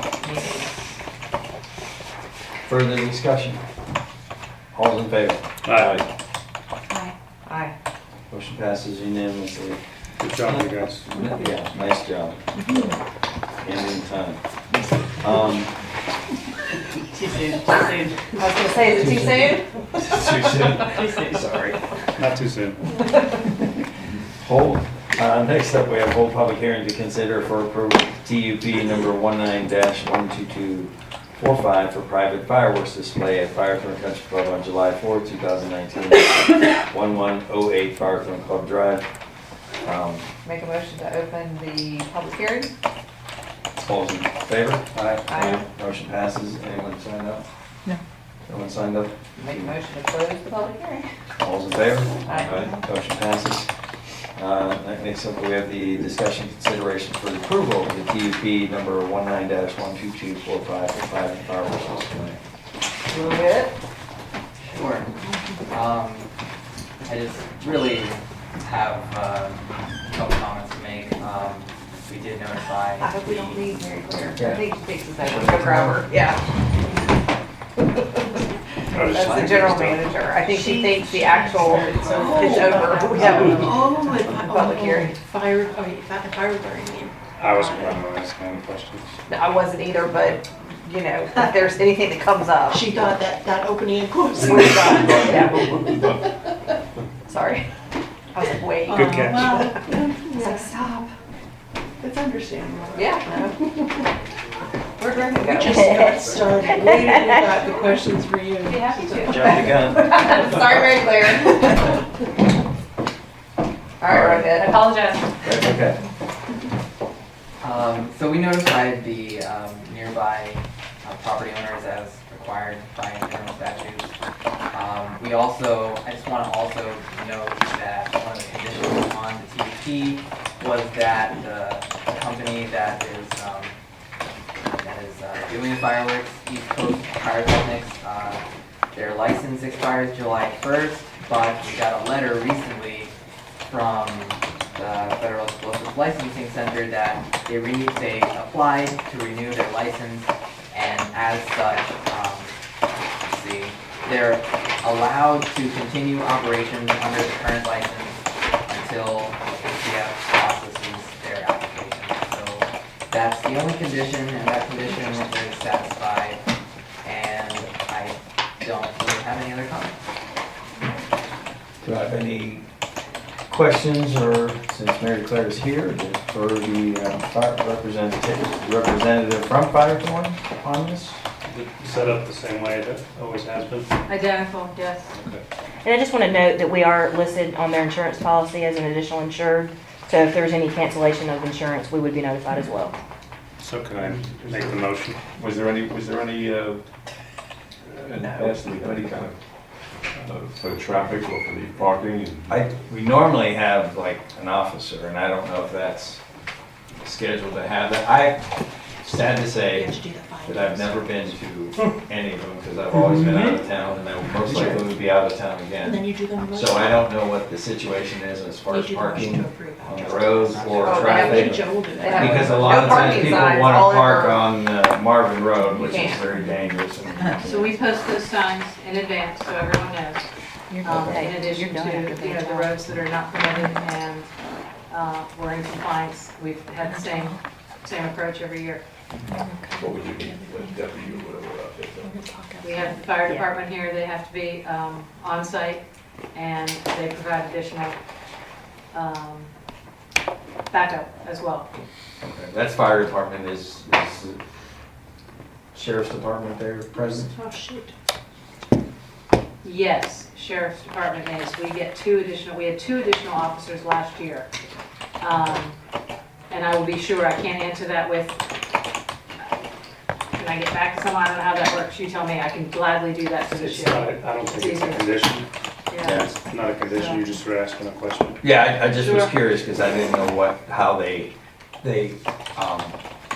Further discussion? All in favor? Aye. Aye. Motion passes unanimously. Good job, you guys. Yeah, nice job. And in time. Um, Too soon, too soon. I was gonna say, is it too soon? too soon. Too soon, sorry. Not too soon. Hold, uh, next up, we have whole public hearing to consider for approval, TUP number 19-12245 for private fireworks display at Firethorn Country Club on July 4th, 2019, 1108 Firethorn Club Drive. Um, Make a motion to open the public hearing. All in favor? Aye. Motion passes. Anyone signed up? No. No one signed up? Make a motion to close the public hearing. All's in favor? Aye. Motion passes. Uh, That makes up, we have the discussion consideration for the approval of the TUP number 19-12245 for private fireworks display. Will it? Sure. Um, I just really have, uh, a couple comments to make. Um, we did notify. I hope we don't the- leave Mary Claire. Yeah. I think she thinks it's over for her, yeah. That's the general manager. I think she Oh. thinks the actual is over. We haven't- Oh, my, Public hearing. oh, fire, oh, you thought the fire burning in. I was planning on asking any questions. No, I wasn't either, but, you know, if there's anything that comes up. She thought that, that opening and closing. Oh. we're done. Yeah. Sorry. I was like, wait. Good catch. Oh, It's like, stop. It's understandable. Yeah. no. We're going to go. Just got started, we didn't have the questions for you. Be happy to. Jump the gun. Sorry, Mary Claire. All right, we're good. Apologize. That's okay. Um, so we notified the, um, nearby uh, property owners as required by internal statutes. Um, we also, I just wanna also note that one of the conditions on the TUP was that the the company that is, um, that is uh, doing the fireworks, East Coast Pyrotechnics, uh, their license expires July first, but we got a letter recently from the uh, Federal Explosive Licensing Center that they re, they applied to renew their license, and as such, um, let's see, they're allowed to continue operations under the current license until CF processes their application. So that's the only condition, and that condition is satisfied, and I don't really have any other comments. Do I have any questions or, since Mary Claire is here, for the uh, fire representative, representative from Firethorn on this? Set up the same way that always has been. Identical, yes. And I just want to note that we are listed on their insurance policy as an additional insured. So if there's any cancellation of insurance, we would be notified as well. So can I make the motion? Was there any, was there any, uh, in the past, we had any kind of, uh, for traffic or for the parking? and- I, we normally have like an officer, and I don't know if that's scheduled to have that. I, sad to You say, have to do the findings. that I've never been to any of them, because I've always been out of Mm-hmm. town, and I will most likely would be out of town And then again. you do them. So I don't know what the situation is as far You as do the motion parking to approve on the after. roads or Oh, I think traffic. Joe will do They have- that. Because a lot No of times parking people signs want all to park over. on uh, Marvin Road, which is can't. very dangerous. and- So we post those signs in advance, so everyone knows, um, in addition to, you know, the roads that are not permitted and, uh, we're in compliance. We've had the same, same approach every year. What would you need, what deputy or whatever uh, out there? We have the fire department here, they have to be, um, on site and they provide additional, um, backup as well. Okay, That's fire department, is, is the sheriff's department there present? Oh, shoot. Yes, sheriff's department is, we get two additional, we had two additional officers last year. Um, And I will be sure, I can't answer that with, can I get back to someone, I don't know how that works, you tell me, I can gladly do that for this It's year. not, I don't think it's a condition, Yeah. not a condition, you just were asking a question. Yeah, I, I just was Sure. curious because I didn't know what, how they, they, um,